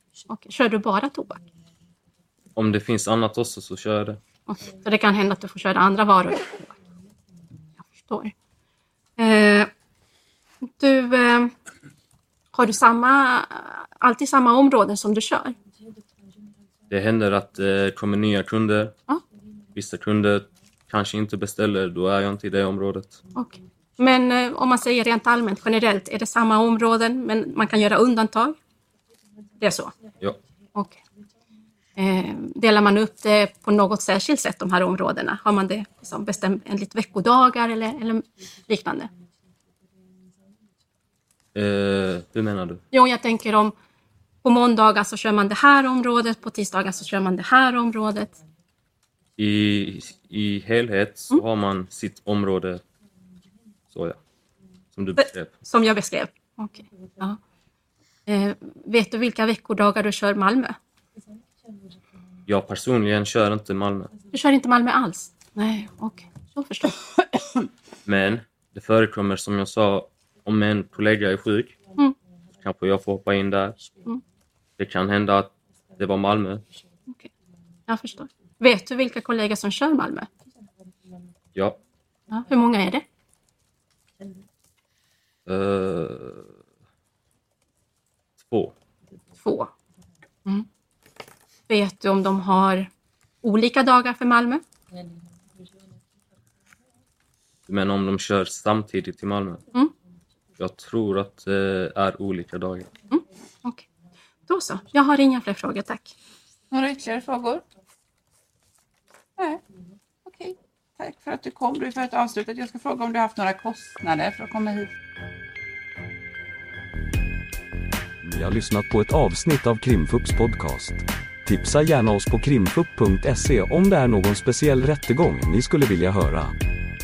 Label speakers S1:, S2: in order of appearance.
S1: Okej. Kör du bara tobak?
S2: Om det finns annat också så kör jag det.
S1: Så det kan hända att du får köra andra varor? Jag förstår. Eh, du, eh, har du samma, alltid samma områden som du kör?
S2: Det händer att det kommer nya kunder.
S1: Ja.
S2: Vissa kunder kanske inte beställer, då är jag inte i det området.
S1: Okej. Men eh, om man säger rent allmänt, generellt, är det samma områden men man kan göra undantag? Det är så?
S2: Ja.
S1: Okej. Eh, delar man upp det på något särskilt sätt, de här områdena? Har man det liksom bestämt enligt veckodagar eller, eller liknande?
S2: Eh, hur menar du?
S1: Jo, jag tänker om på måndagar så kör man det här området, på tisdagar så kör man det här området.
S2: I, I helhet så har man sitt område, så ja. Som du beskrev.
S1: Som jag beskrev. Okej. Ja. Eh, vet du vilka veckodagar du kör Malmö?
S2: Jag personligen kör inte Malmö.
S1: Du kör inte Malmö alls? Nej, okej. Då förstår jag.
S2: Men det förekommer som jag sa, om en kollega är sjuk,
S1: Mm.
S2: så kanske jag får hoppa in där.
S1: Mm.
S2: Det kan hända att det var Malmö.
S1: Okej. Jag förstår. Vet du vilka kollegor som kör Malmö?
S2: Ja.
S1: Ja, hur många är det?
S2: Eh, två.
S1: Två. Mm. Vet du om de har olika dagar för Malmö?
S2: Men om de kör samtidigt till Malmö?
S1: Mm.
S2: Jag tror att det är olika dagar.
S1: Okej. Då så. Jag har inga fler frågor, tack.
S3: Några ytterligare frågor? Nej. Okej. Tack för att du kom. Du är för att avslutat. Jag ska fråga om du har haft några kostnader för att komma hit.
S4: Ni har lyssnat på ett avsnitt av Krimfupps podcast. Tipsa gärna oss på krimfupp.se om det är någon speciell rättegång ni skulle vilja höra.